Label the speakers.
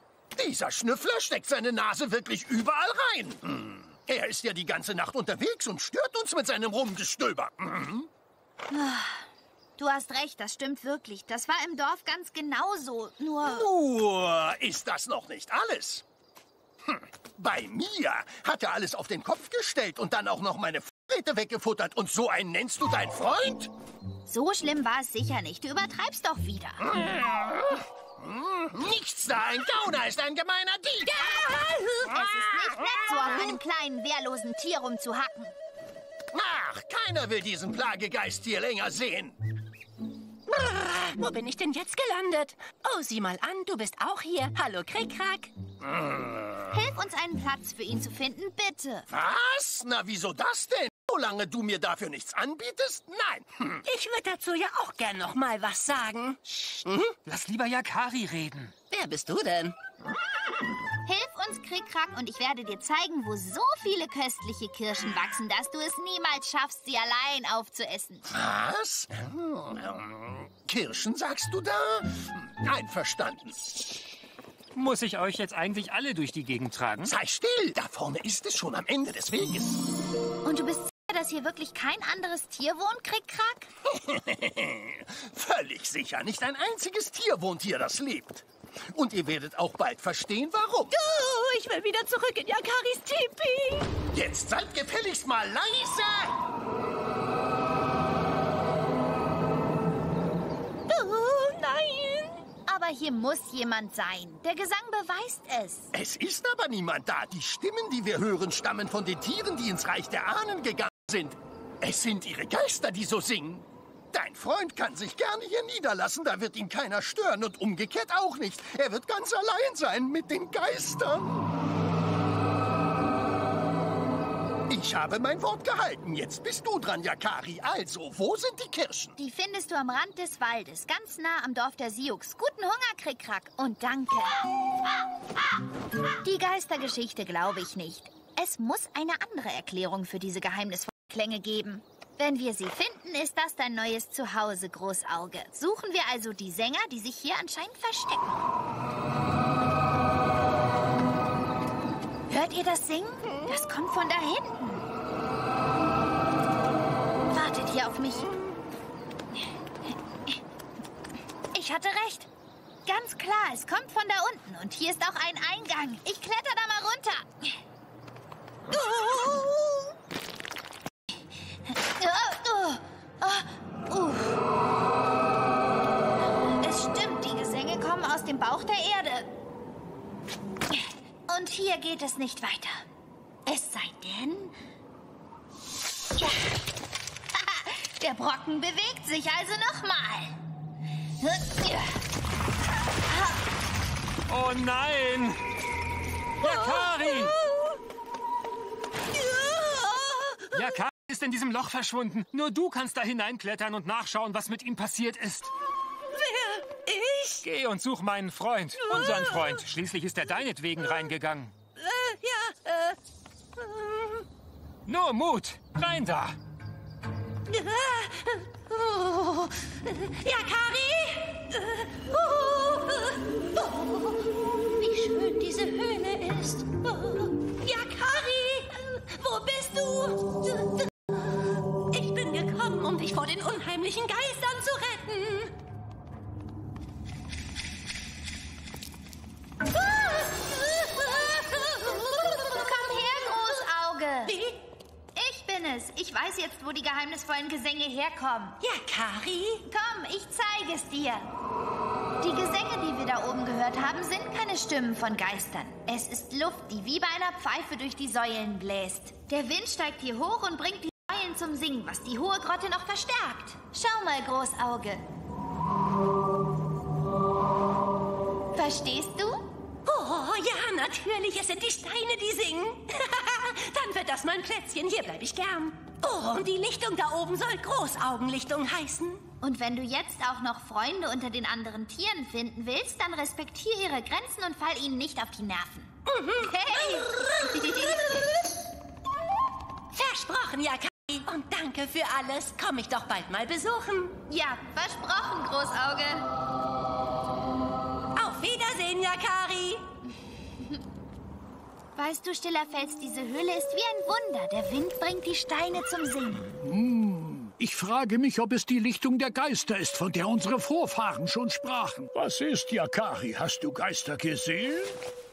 Speaker 1: Dieser Schnüffler steckt seine Nase wirklich überall rein. Hm. Er ist ja die ganze Nacht unterwegs und stört uns mit seinem Rumgestöber. Mhm.
Speaker 2: Du hast recht, das stimmt wirklich. Das war im Dorf ganz genauso. Nur.
Speaker 1: Nur ist das noch nicht alles. Hm. Bei mir hat er alles auf den Kopf gestellt und dann auch noch meine Vorräte weggefuttert. Und so einen nennst du dein Freund?
Speaker 2: So schlimm war es sicher nicht. Du übertreibst doch wieder.
Speaker 1: Hm, Nichts da, ein Gauner ist ein gemeiner Dieb.
Speaker 2: Es ist nicht nett, so auf einem kleinen, wehrlosen Tier rumzuhacken.
Speaker 1: Ach, keiner will diesen Plagegeist hier länger sehen.
Speaker 3: Wo bin ich denn jetzt gelandet? Oh, sieh mal an, du bist auch hier. Hallo, Krickrack.
Speaker 2: Hilf uns, einen Platz für ihn zu finden, bitte.
Speaker 1: Was? Na, wieso das denn? Solange du mir dafür nichts anbietest? Nein. Hm.
Speaker 3: Ich würde dazu ja auch gern noch mal was sagen.
Speaker 4: Lass lieber Yakari reden.
Speaker 5: Wer bist du denn?
Speaker 2: Hilf uns, Krickrack, und ich werde dir zeigen, wo so viele köstliche Kirschen wachsen, dass du es niemals schaffst, sie allein aufzuessen.
Speaker 1: Was? Hm, ähm, Kirschen, sagst du da? Hm, Einverstanden.
Speaker 4: Muss ich euch jetzt eigentlich alle durch die Gegend tragen?
Speaker 1: Sei still, da vorne ist es schon am Ende des Weges.
Speaker 2: Und du bist dass hier wirklich kein anderes Tier wohnt, Krickrack?
Speaker 1: Völlig sicher, nicht ein einziges Tier wohnt hier, das lebt. Und ihr werdet auch bald verstehen, warum.
Speaker 3: Oh, ich will wieder zurück in Yakaris Tipi.
Speaker 1: Jetzt seid gefälligst mal leise!
Speaker 3: Oh, nein.
Speaker 2: Aber hier muss jemand sein. Der Gesang beweist es.
Speaker 1: Es ist aber niemand da. Die Stimmen, die wir hören, stammen von den Tieren, die ins Reich der Ahnen gegangen sind. Es sind ihre Geister, die so singen. Dein Freund kann sich gerne hier niederlassen, da wird ihn keiner stören und umgekehrt auch nicht. Er wird ganz allein sein mit den Geistern. Ich habe mein Wort gehalten. Jetzt bist du dran, Yakari. Also, wo sind die Kirschen?
Speaker 2: Die findest du am Rand des Waldes, ganz nah am Dorf der Siux. Guten Hunger, Krickrack. Und danke. Die Geistergeschichte glaube ich nicht. Es muss eine andere Erklärung für diese geheimnisvollen Klänge geben. Wenn wir sie finden, ist das dein neues Zuhause, Großauge. Suchen wir also die Sänger, die sich hier anscheinend verstecken. Hört ihr das Singen? Das kommt von da hinten. Wartet hier auf mich. Ich hatte recht. Ganz klar, es kommt von da unten. Und hier ist auch ein Eingang. Ich kletter da mal runter. Es stimmt, die Gesänge kommen aus dem Bauch der Erde. Und hier geht es nicht weiter. Es sei denn... Ja. Der Brocken bewegt sich also nochmal.
Speaker 4: Oh nein! Yakari! Yakari ist in diesem Loch verschwunden. Nur du kannst da hineinklettern und nachschauen, was mit ihm passiert ist.
Speaker 3: Wer? Ich?
Speaker 4: Geh und such meinen Freund. Unseren Freund. Schließlich ist er deinetwegen reingegangen.
Speaker 3: Äh, ja, äh.
Speaker 4: Nur Mut. Rein da.
Speaker 3: Ja, Kari? Wie schön diese Höhle ist. Ja, Kari? Wo bist du? Gekommen, um dich vor den unheimlichen Geistern zu retten.
Speaker 2: Komm her, Großauge.
Speaker 3: Wie?
Speaker 2: Ich bin es. Ich weiß jetzt, wo die geheimnisvollen Gesänge herkommen.
Speaker 3: Ja, Kari?
Speaker 2: Komm, ich zeige es dir. Die Gesänge, die wir da oben gehört haben, sind keine Stimmen von Geistern. Es ist Luft, die wie bei einer Pfeife durch die Säulen bläst. Der Wind steigt hier hoch und bringt die Säulen zum Singen, was die hohe Grotte noch verstärkt. Schau mal, Großauge. Verstehst du?
Speaker 3: Oh, ja, natürlich. Es sind die Steine, die singen. Dann wird das mein Plätzchen. Hier bleibe ich gern. Oh, und die Lichtung da oben soll Großaugenlichtung heißen.
Speaker 2: Und wenn du jetzt auch noch Freunde unter den anderen Tieren finden willst, dann respektiere ihre Grenzen und fall ihnen nicht auf die Nerven. Hey!
Speaker 3: Versprochen, ja, Kari. Und danke für alles. Komm ich doch bald mal besuchen.
Speaker 2: ja, versprochen, Großauge.
Speaker 3: Auf Wiedersehen, Yakari.
Speaker 2: Weißt du, stiller Fels, diese Höhle ist wie ein Wunder. Der Wind bringt die Steine zum Singen.
Speaker 6: Ich frage mich, ob es die Lichtung der Geister ist, von der unsere Vorfahren schon sprachen. Was ist, Yakari? Hast du Geister gesehen?